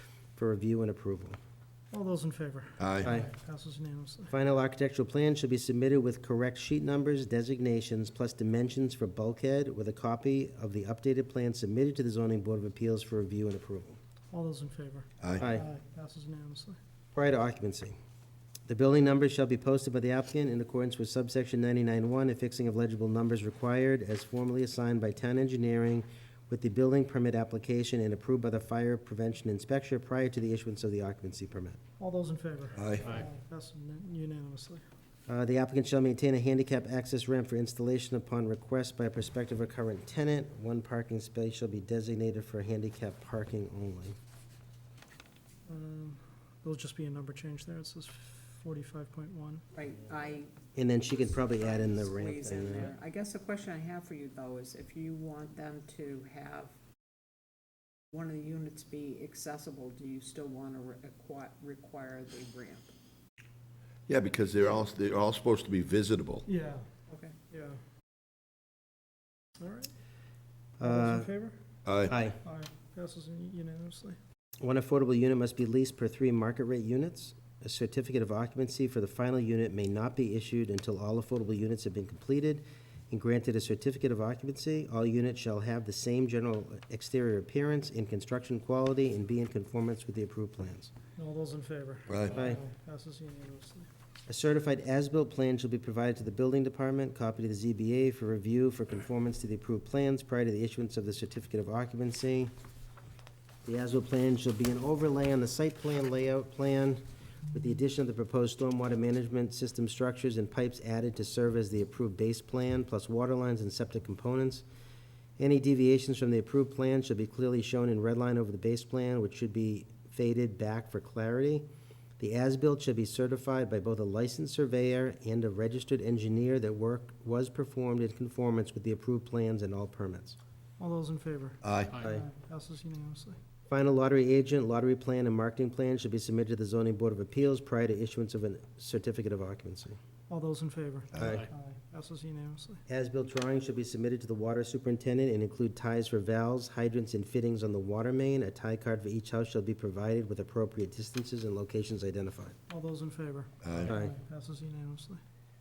for review and approval. All those in favor? Aye. Passes unanimously. Final architectural plan should be submitted with correct sheet numbers, designations, plus dimensions for bulkhead with a copy of the updated plan submitted to the zoning board of appeals for review and approval. All those in favor? Aye. Aye. Passes unanimously. Prior to occupancy, the building numbers shall be posted by the applicant in accordance with subsection 99-1, affixing of legible numbers required as formally assigned by town engineering with the building permit application and approved by the fire prevention inspector prior to the issuance of the occupancy permit. All those in favor? Aye. Passes unan- unanimously. Uh, The applicant shall maintain a handicap access ramp for installation upon request by a prospective or current tenant. One parking space shall be designated for handicap parking only. Um, There'll just be a number change there. It says forty-five point one. Right, I And then she could probably add in the ramp. squeeze in thing, right? there. I guess the question I have for you though is if you want them to have one of the units be accessible, do you still want to require the ramp? Yeah, because they're all, they're all supposed to be visitable. Yeah, Okay. yeah. All right, all those Uh, in favor? Aye. Aye. Aye. Passes un- unanimously. One affordable unit must be leased per three market rate units. A certificate of occupancy for the final unit may not be issued until all affordable units have been completed and granted a certificate of occupancy. All units shall have the same general exterior appearance and construction quality and be in conformance with the approved plans. All those in favor? Aye. Aye. Passes unanimously. A certified as-built plan shall be provided to the building department, copy to the ZBA for review for conformance to the approved plans prior to the issuance of the certificate of occupancy. The as-built plan shall be an overlay on the site plan layout plan with the addition of the proposed stormwater management system structures and pipes added to serve as the approved base plan, plus water lines and septic components. Any deviations from the approved plan shall be clearly shown in red line over the base plan, which should be faded back for clarity. The as-built should be certified by both a licensed surveyor and a registered engineer that work was performed in conformance with the approved plans and all permits. All those in favor? Aye. Aye. Passes unanimously. Final lottery agent, lottery plan, and marketing plan should be submitted to the zoning board of appeals prior to issuance of a certificate of occupancy. All those in favor? Aye. Passes unanimously. As-built drawings should be submitted to the water superintendent and include ties for valves, hydrants, and fittings on the water main. A tie card for each house shall be provided with appropriate distances and locations identified. All those in favor? Aye. Aye. Passes unanimously.